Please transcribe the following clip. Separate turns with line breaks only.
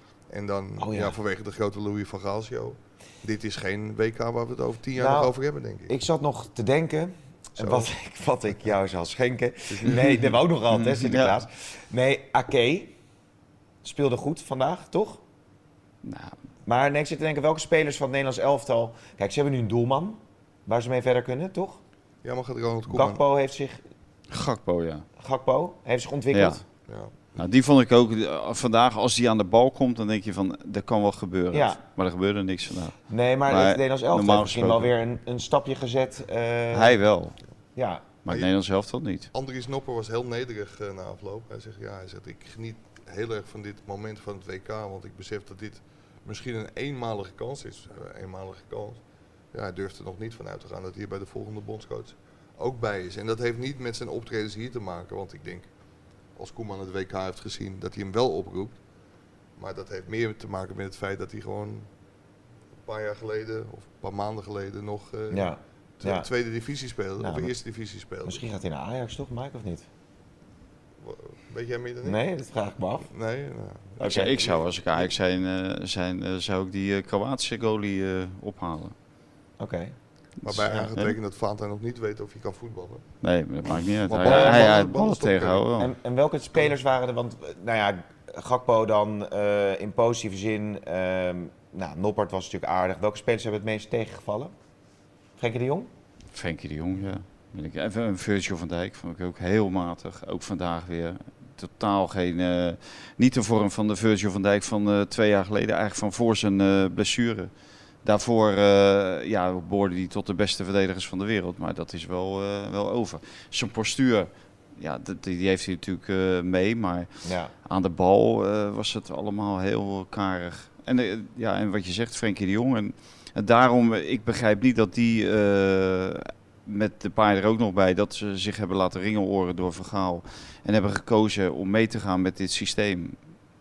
En dan
Oh ja.
ja. vanwege de grote Louis van Gaal show. Dit is geen WK waar we het over tien jaar
Nou,
nog over hebben, denk ik.
Ik zat nog te denken.
Zo.
Wat ik, wat ik jou zal schenken. Nee, dat hebben we ook nog gehad, hè, Sinterklaas. Nee, Ake speelde goed vandaag, toch?
Nou,
Maar nee, ik zit te denken, welke spelers van het Nederlands elftal... Kijk, ze hebben nu een doelman, waar ze mee verder kunnen, toch?
Ja, maar gaat Ronald Koeman.
Gakpo heeft zich,
Gakpo, ja.
Gakpo heeft zich ontwikkeld.
Ja.
Nou, die vond ik ook eh, vandaag, als die aan de bal komt, dan denk je van, dat kan wel gebeuren.
Ja.
Maar er gebeurde niks vandaag.
Nee, maar,
Maar
het Nederlands elftal
normaal
heeft misschien wel weer
gesproken-
een, een stapje gezet. eh,
Hij wel,
Ja,
Maar
maar
je-
het Nederlands elftal niet.
Andries Nopper was heel nederig eh, na afloop. Hij zegt, ja, hij zegt, ik geniet heel erg van dit moment van het WK, want ik besef dat dit misschien een eenmalige kans is. Een eenmalige kans. Ja, hij durft er nog niet van uit te gaan dat hij bij de volgende bondscoach ook bij is. En dat heeft niet met zijn optredens hier te maken, want ik denk, als Koeman het WK heeft gezien, dat hij hem wel oproept. Maar dat heeft meer te maken met het feit dat hij gewoon een paar jaar geleden, of een paar maanden geleden, nog eh,
ja.
te-
ja.
tweede divisie speelde,
Ja,
of
maar-
eerste divisie speelde.
Misschien gaat hij naar Ajax toch, Mike, of niet?
Weet jij meer dan ik?
Nee, dat vraag ik me af.
Nee, nou,
Ik zou- Ik zou, als ik Ajax zijn, eh, zijn eh, zou ik die eh, Kroatische goalie eh, ophalen.
Oké.
waarbij
Ja,
aangetekend dat Fanta nog niet weet of hij kan voetballen.
Nee, maar dat maakt niet uit.
Maar
Hij,
ballen-
hij,
ballen-
hij
ballen
ballen
stoppen.
tegenhouden wel.
En, en welke spelers waren er? Want, eh, nou ja, Gakpo dan eh, in positieve zin. ehm, nou, Noppert was natuurlijk aardig. Welke spelers hebben het meest tegengevallen? Frenkie de Jong?
Frenkie de Jong, ja. Ben ik even een Virgil van Dijk vond ik ook heel matig. Ook vandaag weer. Totaal geen. eh, niet de vorm van de Virgil van Dijk van eh, twee jaar geleden. Eigenlijk van voor zijn eh, blessure. Daarvoor eh ja, behoorde hij tot de beste verdedigers van de wereld. Maar dat is wel, eh, wel over. Zijn postuur. Ja, dat- die die heeft hij natuurlijk eh, mee. Maar
Ja.
aan de bal eh, was het allemaal heel karig. En, eh, ja, en wat je zegt, Frenkie de Jong. En, en daarom, eh, ik begrijp niet dat die eh, met de paarden er ook nog bij, dat ze zich hebben laten ringeloren door Vergaal. En hebben gekozen om mee te gaan met dit systeem.